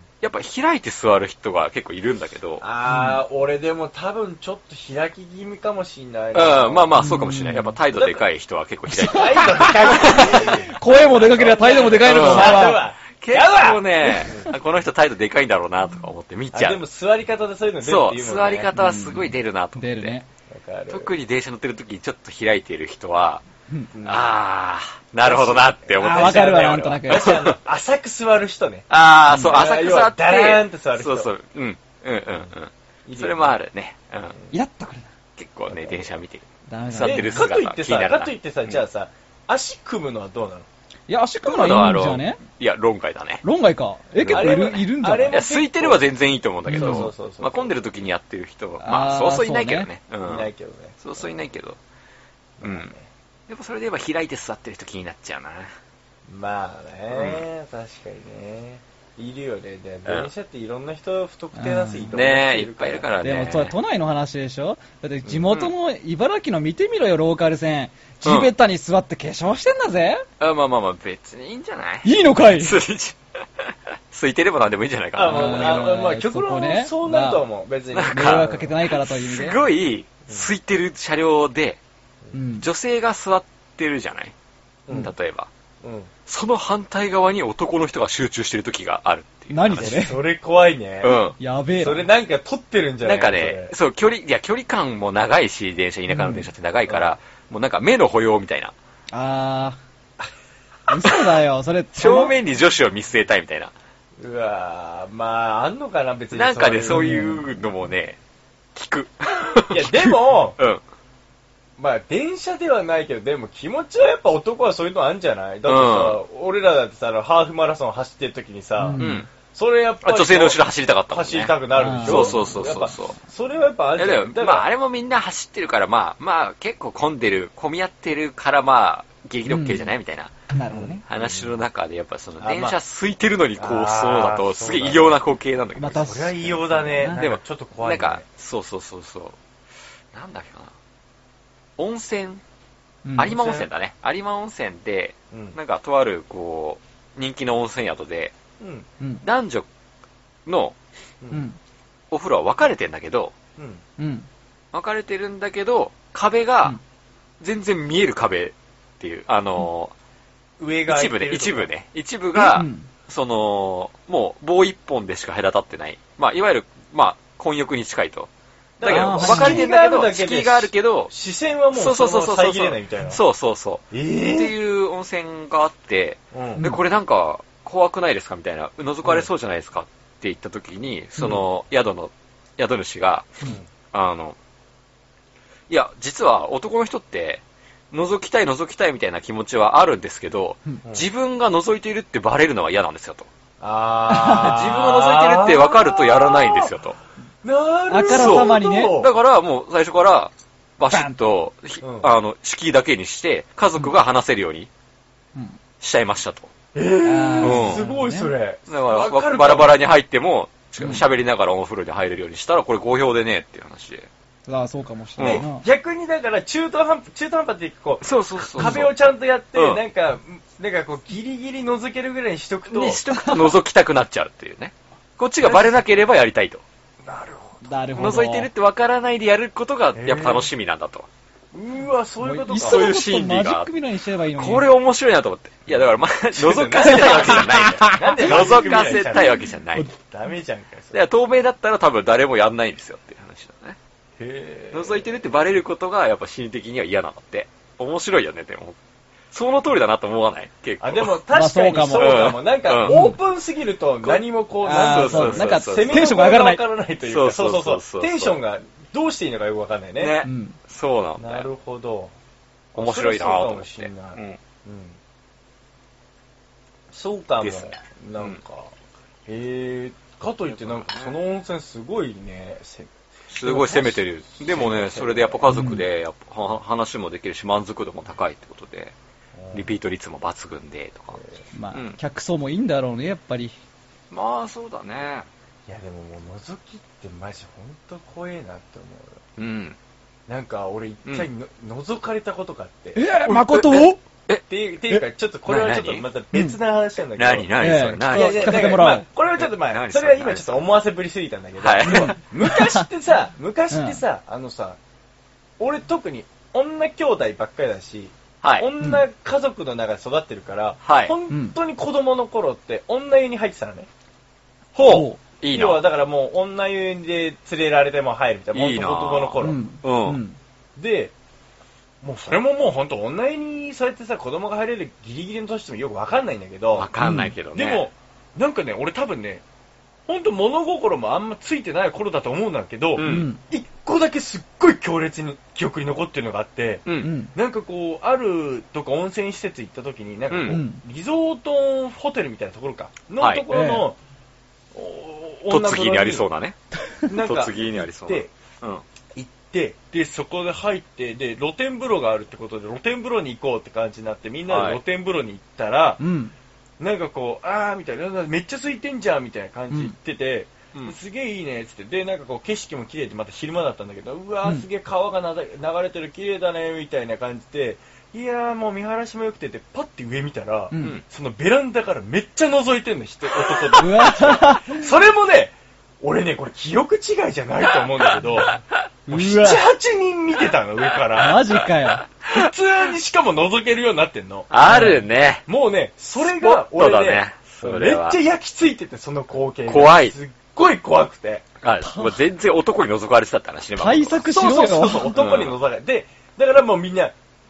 やっぱ開いて座る人が結構いるんだけど上。、あー、俺でも多分ちょっと開き気味かもしんないな。うん、まあまあ、そうかもしれない。やっぱ態度でかい人は結構開いてる。態度でかい。声もでかければ態度もでかいのか、お前やだは。わ。結構ね、あこの人態度でかいんだろうなとか思って見あちゃでもう。座り方でそういうの出るっそてう、いうもんね。座り方はすごい出るなと思って。出るね。わかる。特に電車乗ってる時にちょっと開いてる人は、うんうんあー、なるほどなって思ってあーわかるわ俺はなんとなく私あの浅く座る人ね。あー、そう、うん浅く座って。要はダラーンって座るそ人うそう、うん、うん、うん、うん。いるよねそれもあるね。うん。イラッとくるな。結構ね、電車見てる。ダメだ座ってね。るでかといって気になさ、るなかといってさ、じゃあさ、足組むのはどうなのいや、足組むのはいいんじゃねいや、論外だね。論外か。え、結構いあれるも、いるんじゃあれいなや、いも空いてれば全然いいと思うんだけそうどそうそう、そうまあ混んでる時にやってる人は、まあ、あーそうそういないけどね。ういないん。けどね。そうそういないけど。うん。やっぱそれで言えば開いて座ってる人気になっちゃうな。まあね、確かにね。いるよね。で電車っていろんな人、不特定多数いと思う人。ねえ、いっぱいいるかららね。でも、それ都内の話でしょだって地元の茨城の見てみろよ、ローカル線。地べたに座って化粧してんだぜ。あまあまあまあ、別にいいんじゃないいいのかい 空い空いてれば何でもいいんじゃないかな。あ、もう、あまあ、うん極そこ論ねそうなるとは思う。別に。なん迷惑かけてないからという意味すで。ごい、空いてる車両で、うん。女性が座ってるじゃない、うん例えば。うん。その反対側に男の人が集中してる時があるっていう。何そ れそれ怖いね。うん。やべえな。それなんか撮ってるんじゃなないんかね、そそう、距離、いや、距離感も長いし、電車、田舎の電車って長いから、もうなんか目の保養みたいな。あー。嘘だよ、それ。正面に女子を見据えたいみたいな。れうわぁ、まあ、あんのかな、別に。なんかね、そうう。いうのもね、聞く。いや、でも、 うん。まあ、電車ではないけど、でも気持ちはやっぱ男はそういうのあんじゃないだってさ、俺らだってさ、あのハーフマラソン走ってる時にさ、うんうん。それやっぱあり女性の後ろ走りたかったもんね。走りたくなるでしうょんそうそうそうそうそうやっぱそれはやっぱあいやるじでゃもん。だまかあ、あら、れもみんな走ってるから、まあ、まあ、結構混んでる、混み合ってるから、まあ、激力系じゃない、みたいななるほどね。話の中で、やっぱその、あ電ま車あ空いてるのにこう、そうだあと、ーすげそうえだね異様な光景なんだけど。またそれは異様だね。なででもも、ちょっと怖い、ね。なんか、そうそうそうそう。なんだっけかな。温泉、うん有馬温泉だね。有馬温泉で、うんなんかとある、こう、人気の温泉宿で、うん。うん。男女のう。うんん。お風呂は分かれてんだけど、うん。うん。分かれてるんだけど、壁うがん、全然見える壁っていう、あの上ーが一開い部てね、るとか一部。ね、一部が、うんその、もう棒一本でしか隔たってない。まあ、いわゆる、まあ、混浴に近いと。だけど、あー分かれてんだけど、敷居敷居があるけど、視線はもうそうそそうのそまうそまう。遮れないみたいな。う。そうそうそう。えってぇ、いう温泉があって、うんで、これなんか、怖くないですかみたいな、覗かれそうじゃないですかって言った時に、その、宿の、宿主が、あの、いや、実は男の人って、覗きたい覗きたいみたいな気持ちはあるんですけど、うん自分が覗いているってバレるのは嫌なんですよと。 自あー分が覗いてるって分かるとやらないんですよ。と。なるほど。あからさまにねそうだからもう最初から、バシッと、ひうんあの、敷居だけにして、家族が話せるようにうんしちゃいましたと。えーうんすごいそれ。だから、わわかるバラバラに入っても、うん喋りながらお風呂に入れるようにしたら、これ好評でね、っていう話で。ああ、そうかもしれないな。逆にだから中途半端、中途半端っていうかこう、そうそうそ壁をちゃんとやって、うんなんか、なんかこう、ギリギリ覗けるぐらいにしとくと、にしとくと覗きたくなっちゃうっていうね。こっちがバレなければやりたいと。なるほなるほど。覗いてるってわからないでやることが、やっぱ楽しみなんだと。ど。うわ、そういうことか。もいっそそういのうこと心理がマジックミラーにしちゃえばいいのに。これ面白いなと思って。いや、だから、まあ、 覗かせたいわけじゃないんだよ。なんで覗かせたいわけじゃ ない。だかダメじゃんかよ、それ。ら、透明だったら多分誰もやんないんですよっていう話だね。へー覗いてるってバレることが、やっぱ心理的には嫌なんだって。面白いよね、でも。その通りだなと思わない結構。あ、でも確まあかそうにかもそうかも。うんなんか、うんオープンすぎると何もこう、あなあんか、そう、なんか、そうテ攻ンめのショ方ンがが上がらなわいか。らないというそうか、そそうそうそううそうそう。テンションがどうしていいのかよくわかんない ね。ねうん。そうなんだなよ。るほど。面白いなぁと思っそれて。はそうかもしうれないんうん。そうかもですね。なんか、へえ、かといってなんか、その温泉すごいね、せすごい攻めてる。でもね、それでやっぱ家族で、やっぱは話もできるし、満足度も高いってことで、リピート率も抜群で、とか。まあ、うん客層もいいんだろうね、やっぱり。まあ、そうだね。いやでももう、覗きってマジほんと怖えなって思うよ。うん。なんか俺一回の、覗かれたことがあって。誠をっていうっていうか、ちょっとこれはちょっとまた別な話なんだけど。何、何ええそれ、いや何いや、聞だかかせてらもまらおうあ、これはちょっとえまあ、何それは今ちょっそとれ思わせぶりすぎたんだけど、はいでも 昔ってさ、昔ってさ、あのさ、俺特に女兄弟ばっかりだし、はい。女家族の中で育ってるから、はい本当に子供の頃って女湯に入ってたのね。ほういい要はな。だからもう女湯で連れられても入るみたいな、いいな本当子供の頃。うん。うんで、もうそれももう本当女湯にそうやってさ、子供が入れるギリギリの年でもよくわかんないんだけど、わかんないけどね。でも、、なんかね、俺多分ね、本当物心もあんまついてない頃だと思うんだけど、ううんん。一個だけすっごい強烈に記憶に残ってるのがあって、う。うんん。なんかこう、あるとか温泉施設行った時に、なんかこう、うんリゾートホテルみたいなところか、のはいところの、とおつぎにありそうな。だね。なんかとつぎにありそうなでうん。行って、で、そこで入って、で、露天風呂があるってことで、露天風呂に行こうって感じになって、みんなはでい露天風呂に行ったら、うん。なんかこう、あーみたいな、めっちゃ空いてんじゃんみたいな感じで言ってて、うんすげえいいねっつって、で、なんかこう景色も綺麗で、また昼間だったんだけど、うわうーんすげえ川がなだ流れてる綺麗だねみたいな感じで、いやーもう見晴らしも良くてって、パッて上見たら、うんそのベランダからめっちゃ覗いてんの、人、う男で。わ それもね、俺ね、これ記憶違いじゃないと思うんだけ ど、もうう7、わ8人見てたの、上から。マジかよ。普通にしかも覗けるようになってんの。あるね。もうね、それもっがと俺だねね、。そめっれはちゃ。焼き付いてて、その光景が怖いすっごい怖くて。あもう全然男に覗かれてたって話ね。対策しそうそろうそうよ。 そう、男に覗かれて。で、だからもうみんな、